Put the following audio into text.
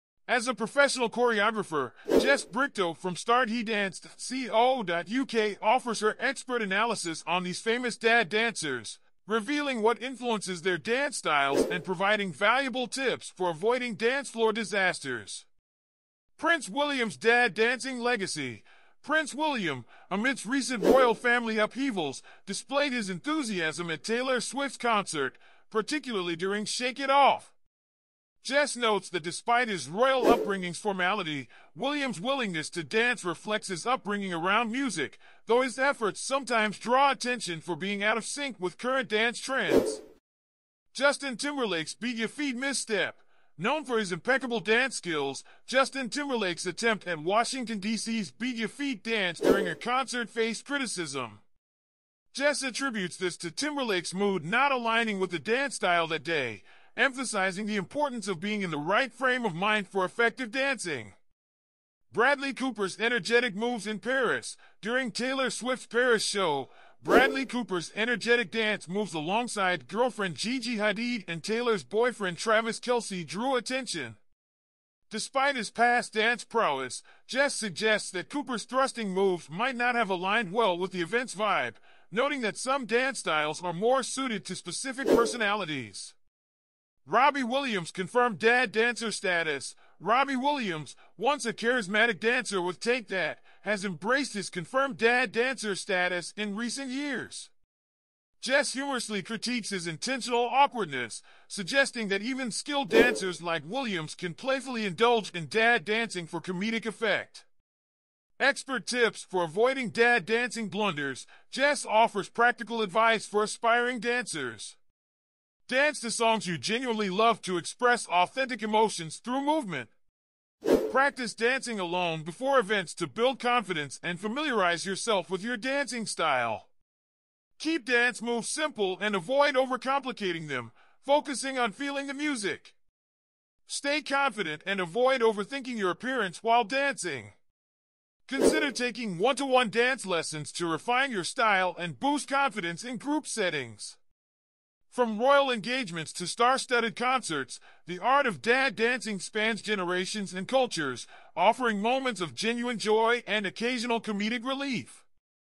As a professional choreographer, Jess Brichto from Start He Danced Co.uk offers her expert analysis on these famous dad dancers, revealing what influences their dance styles and providing valuable tips for avoiding dance floor disasters. Prince William's dad dancing legacy. Prince William, amidst recent royal family upheavals, displayed his enthusiasm at Taylor Swift's concert, particularly during Shake It Off. Jess notes that despite his royal upbringing's formality, William's willingness to dance reflects his upbringing around music, though his efforts sometimes draw attention for being out of sync with current dance trends. Justin Timberlake's Beat Your Feet misstep. Known for his impeccable dance skills, Justin Timberlake's attempt at Washington, D.C.'s Beat Your Feet dance during a concert faced criticism. Jess attributes this to Timberlake's mood not aligning with the dance style that day, emphasizing the importance of being in the right frame of mind for effective dancing. Bradley Cooper's energetic moves in Paris. During Taylor Swift's Paris show, Bradley Cooper's energetic dance moves alongside girlfriend Gigi Hadid and Taylor's boyfriend Travis Kelce drew attention. Despite his past dance prowess, Jess suggests that Cooper's thrusting moves might not have aligned well with the event's vibe, noting that some dance styles are more suited to specific personalities. Robbie Williams confirmed dad dancer status. Robbie Williams, once a charismatic dancer with Take That, has embraced his confirmed dad dancer status in recent years. Jess humorously critiques his intentional awkwardness, suggesting that even skilled dancers like Williams can playfully indulge in dad dancing for comedic effect. Expert tips for avoiding dad dancing blunders, Jess offers practical advice for aspiring dancers. Dance to songs you genuinely love to express authentic emotions through movement. Practice dancing alone before events to build confidence and familiarize yourself with your dancing style. Keep dance moves simple and avoid overcomplicating them, focusing on feeling the music. Stay confident and avoid overthinking your appearance while dancing. Consider taking one-to-one dance lessons to refine your style and boost confidence in group settings. From royal engagements to star-studded concerts, the art of dad dancing spans generations and cultures, offering moments of genuine joy and occasional comedic relief.